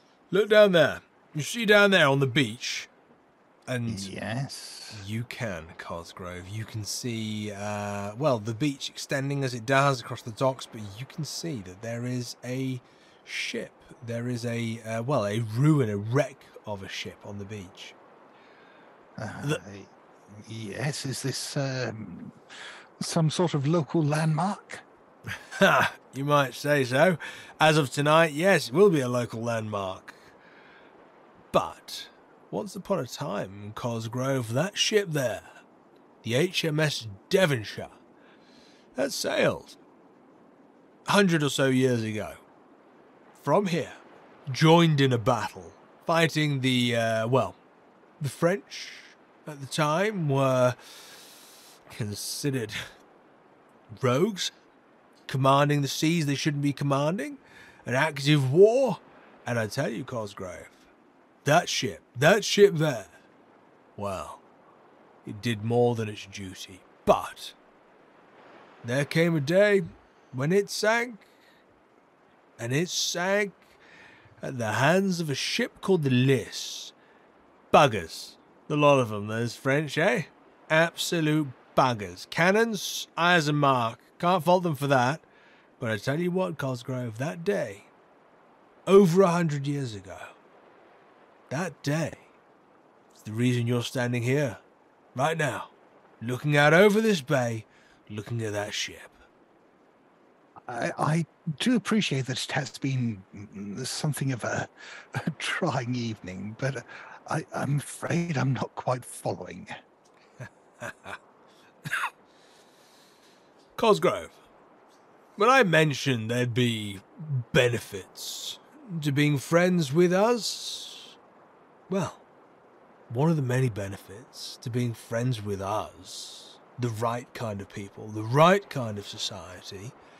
look down there. You see down there on the beach? And Yes. you can, Cosgrove. You can see, uh, well, the beach extending as it does across the docks, but you can see that there is a ship. There is a, uh, well, a ruin, a wreck of a ship on the beach. Uh, yes, is this um, some sort of local landmark? You might say so. As of tonight, yes, it will be a local landmark. But once upon a time, Cosgrove, that ship there, the HMS Devonshire, that sailed a hundred or so years ago from here, joined in a battle, fighting the, uh, well, the French at the time were considered rogues commanding the seas they shouldn't be commanding, an active war. And I tell you, Cosgrove, that ship, that ship there, well, it did more than its duty. But there came a day when it sank, and it sank at the hands of a ship called the Lys. Buggers, the lot of them, those French, eh? Absolute buggers. Cannons, eyes and mark. Can't fault them for that. But I tell you what, Cosgrove, that day, over a hundred years ago, that day, was the reason you're standing here, right now, looking out over this bay, looking at that ship. I, I do appreciate that it has been mm, something of a, a trying evening, but I, I'm afraid I'm not quite following. Cosgrove, when I mentioned there'd be benefits to being friends with us, well, one of the many benefits to being friends with us, the right kind of people, the right kind of society,